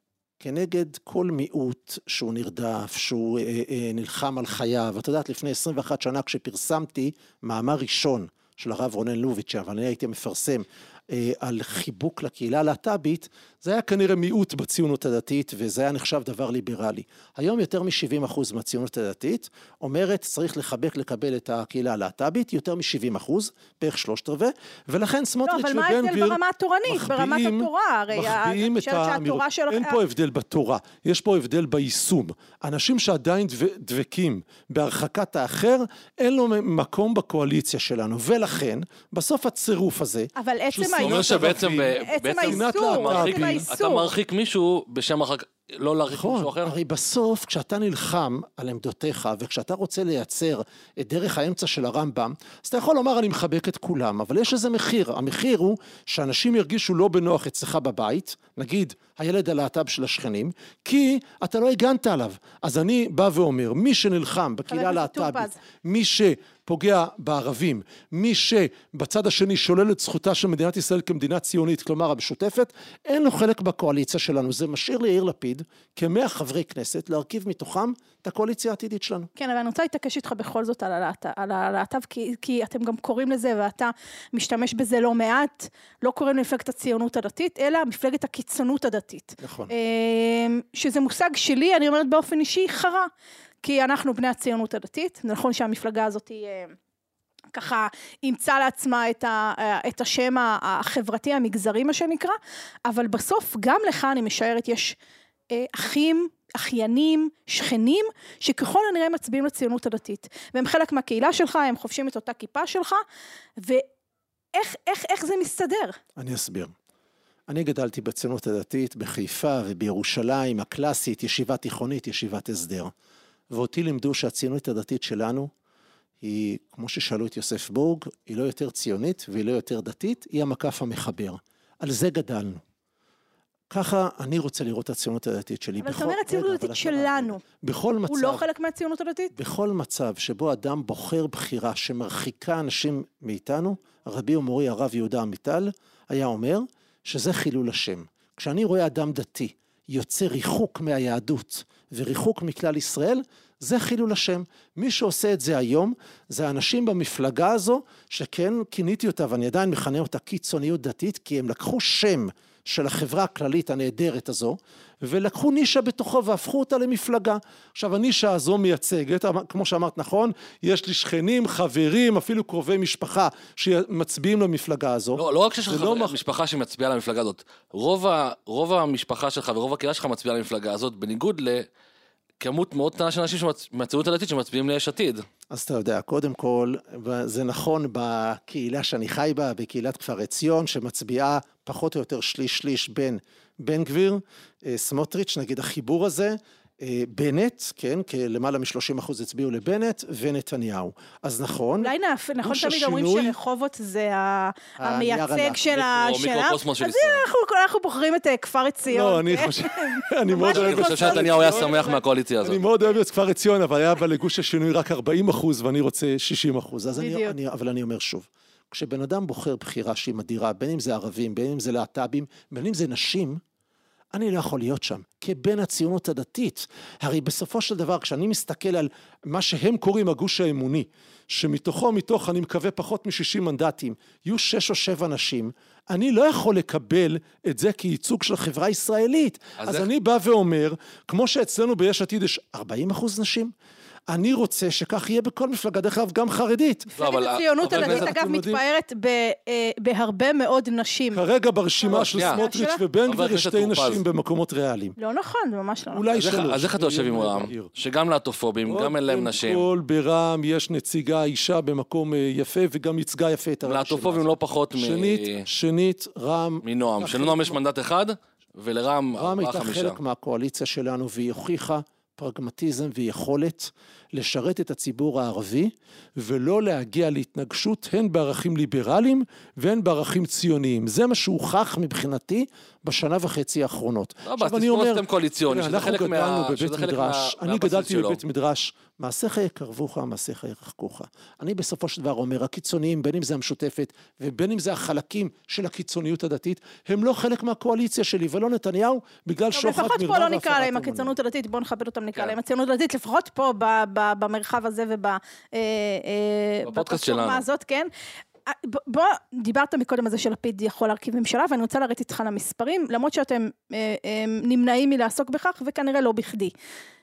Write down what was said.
כנגד כל מיעוט שהוא נרדף, שהוא אה, אה, נלחם על חייו. את יודעת, לפני 21 שנה כשפרסמתי מאמר ראשון של הרב רונן לוביץ', אבל אני הייתי מפרסם על חיבוק לקהילה הלהט"בית, זה היה כנראה מיעוט בציונות הדתית, וזה היה נחשב דבר ליברלי. היום יותר מ-70% מהציונות הדתית אומרת צריך לחבק לקבל את הקהילה הלהט"בית, יותר מ-70%, בערך שלושת רבעי, ולכן לא, סמוטריץ' אבל מה ובן ההבדל גביר ברמה התורנית, ברמת מחביאים- התורה? הרי מחביאים את האמירות. שהתורה של... אין פה הבדל בתורה, יש פה הבדל ביישום. אנשים שעדיין דב- דבקים בהרחקת האחר, אין לו מקום בקואליציה שלנו, ולכן, בסוף הצירוף הזה, אבל עצם של זה אומר האיסור, שבעצם, בעצם האיסור, אתה האיסור. מרחיק מישהו בשם אחר כך, לא להרחיק מישהו נכון, אחר? הרי בסוף כשאתה נלחם על עמדותיך וכשאתה רוצה לייצר את דרך האמצע של הרמב"ם, אז אתה יכול לומר אני מחבק את כולם, אבל יש איזה מחיר, המחיר הוא שאנשים ירגישו לא בנוח אצלך בבית, נגיד הילד הלהט"ב של השכנים, כי אתה לא הגנת עליו. אז אני בא ואומר, מי שנלחם בקהילה הלהט"בית. מי ש... פוגע בערבים, מי שבצד השני שולל את זכותה של מדינת ישראל כמדינה ציונית, כלומר המשותפת, אין לו חלק בקואליציה שלנו. זה משאיר ליאיר לפיד כמאה חברי כנסת להרכיב מתוכם את הקואליציה העתידית שלנו. כן, אבל אני רוצה להתעקש איתך בכל זאת על הלהט"ב, על הלהט"ב כי, כי אתם גם קוראים לזה ואתה משתמש בזה לא מעט, לא קוראים למפלגת הציונות הדתית, אלא מפלגת הקיצונות הדתית. נכון. אמ, שזה מושג שלי, אני אומרת באופן אישי, חרא. כי אנחנו בני הציונות הדתית, נכון שהמפלגה הזאת היא... אה, ככה אימצה לעצמה את, ה, אה, את השם החברתי המגזרי מה שנקרא, אבל בסוף גם לך אני משערת יש אה, אחים, אחיינים, שכנים, שככל הנראה מצביעים לציונות הדתית. והם חלק מהקהילה שלך, הם חובשים את אותה כיפה שלך, ואיך איך, איך זה מסתדר? אני אסביר. אני גדלתי בציונות הדתית בחיפה ובירושלים הקלאסית, ישיבה תיכונית, ישיבת הסדר. ואותי לימדו שהציונות הדתית שלנו היא, כמו ששאלו את יוסף בורג, היא לא יותר ציונית והיא לא יותר דתית, היא המקף המחבר. על זה גדלנו. ככה אני רוצה לראות את הציונות הדתית שלי. אבל אתה אומר הציונות הדתית שלנו. בכל מצב. הוא לא חלק מהציונות הדתית? בכל מצב שבו אדם בוחר בחירה שמרחיקה אנשים מאיתנו, רבי ומורי הרב יהודה עמיטל היה אומר שזה חילול השם. כשאני רואה אדם דתי יוצא ריחוק מהיהדות וריחוק מכלל ישראל, זה חילול השם. מי שעושה את זה היום, זה האנשים במפלגה הזו, שכן כיניתי אותה, ואני עדיין מכנה אותה קיצוניות דתית, כי הם לקחו שם של החברה הכללית הנהדרת הזו, ולקחו נישה בתוכו והפכו אותה למפלגה. עכשיו הנישה הזו מייצגת, כמו שאמרת נכון, יש לי שכנים, חברים, אפילו קרובי משפחה שמצביעים למפלגה הזו. לא, לא רק שיש לך לא מח... משפחה שמצביעה למפלגה הזאת, רוב, ה, רוב המשפחה שלך ורוב הקהילה שלך מצביעה למפלגה הזאת, בניגוד ל... כמות מאוד קטנה של אנשים מהציונות הדתית שמצביעים ליש עתיד. אז אתה יודע, קודם כל, זה נכון בקהילה שאני חי בה, בקהילת כפר עציון, שמצביעה פחות או יותר שליש שליש בין בן גביר, אה, סמוטריץ', נגיד החיבור הזה, בנט, כן, למעלה מ-30 אחוז הצביעו לבנט, ונתניהו. אז נכון, אולי נעף, נכון תמיד אומרים שרחובות זה המייצג של ה... מיקרוקוסמוס של ישראל. אז אנחנו בוחרים את אה, כפר עציון. לא, אני כן? חושב, אני מאוד אוהב... אני חושב שנתניהו היה שמח מהקואליציה הזאת. אני מאוד אוהב את כפר עציון, אבל היה בלגוש השינוי רק 40 אחוז, ואני רוצה 60 אחוז. אבל אני אומר שוב, כשבן אדם בוחר בחירה שהיא מדירה, בין אם זה ערבים, בין אם זה להט"בים, בין אם זה נשים, אני לא יכול להיות שם, כבן הציונות הדתית. הרי בסופו של דבר, כשאני מסתכל על מה שהם קוראים הגוש האמוני, שמתוכו, מתוך, אני מקווה, פחות מ-60 מנדטים, יהיו שש או שבע נשים, אני לא יכול לקבל את זה כייצוג של החברה הישראלית. אז, אז איך... אני בא ואומר, כמו שאצלנו ביש עתיד יש 40 אחוז נשים, אני רוצה שכך יהיה בכל מפלגה, דרך אגב, גם חרדית. מפלגת לא, הציונות הדתית, אגב, מתפארת אה, בהרבה מאוד נשים. כרגע ברשימה של סמוטריץ' ובן גביר יש שתי נשים במקומות ריאליים. לא נכון, זה ממש לא נכון. אולי שלוש. אז איך אתה יושב עם רע"מ? שגם להטופובים, גם אין להם נשים. קודם כל ברע"מ יש נציגה אישה במקום אה, יפה, וגם ייצגה יפה את הרשימה. להטופובים לא פחות מ... שנית, שנית, רע"מ... מנועם. שלנועם יש מנדט אחד, ולרע"מ ארבעה חמישה. רע"מ הייתה חלק מהקואליציה שלנו, והיא הוכיחה פרגמטיזם ויכולת לשרת את הציבור הערבי ולא להגיע להתנגשות הן בערכים ליברליים והן בערכים ציוניים. זה מה שהוכח מבחינתי בשנה וחצי האחרונות. לא, עכשיו אני אומר, קואליציוני, שזה חלק מה... שזה חלק מה... אני גדלתי בבית מדרש, מעשיך יקרבוך, מעשיך ירחקוך. אני בסופו של דבר אומר, הקיצוניים, בין אם זה המשותפת ובין אם זה החלקים של הקיצוניות הדתית, הם לא חלק מהקואליציה שלי, ולא נתניהו, בגלל שוחד, מרמה והפרת לפחות פה לא נקרא להם הקיצונות הדתית, בואו נכבד אותם, נקרא כן. להם הציונות הדתית, לפחות פה במרחב הזה ובפלטפורמה אה, אה, הזאת, כן. אה, בוא, דיברת מקודם על זה שלפיד יכול להרכיב ממשלה, ואני רוצה לרדת איתך למספרים, למרות שאתם אה, אה, נמנעים מלעסוק בכך, וכנראה לא בכדי.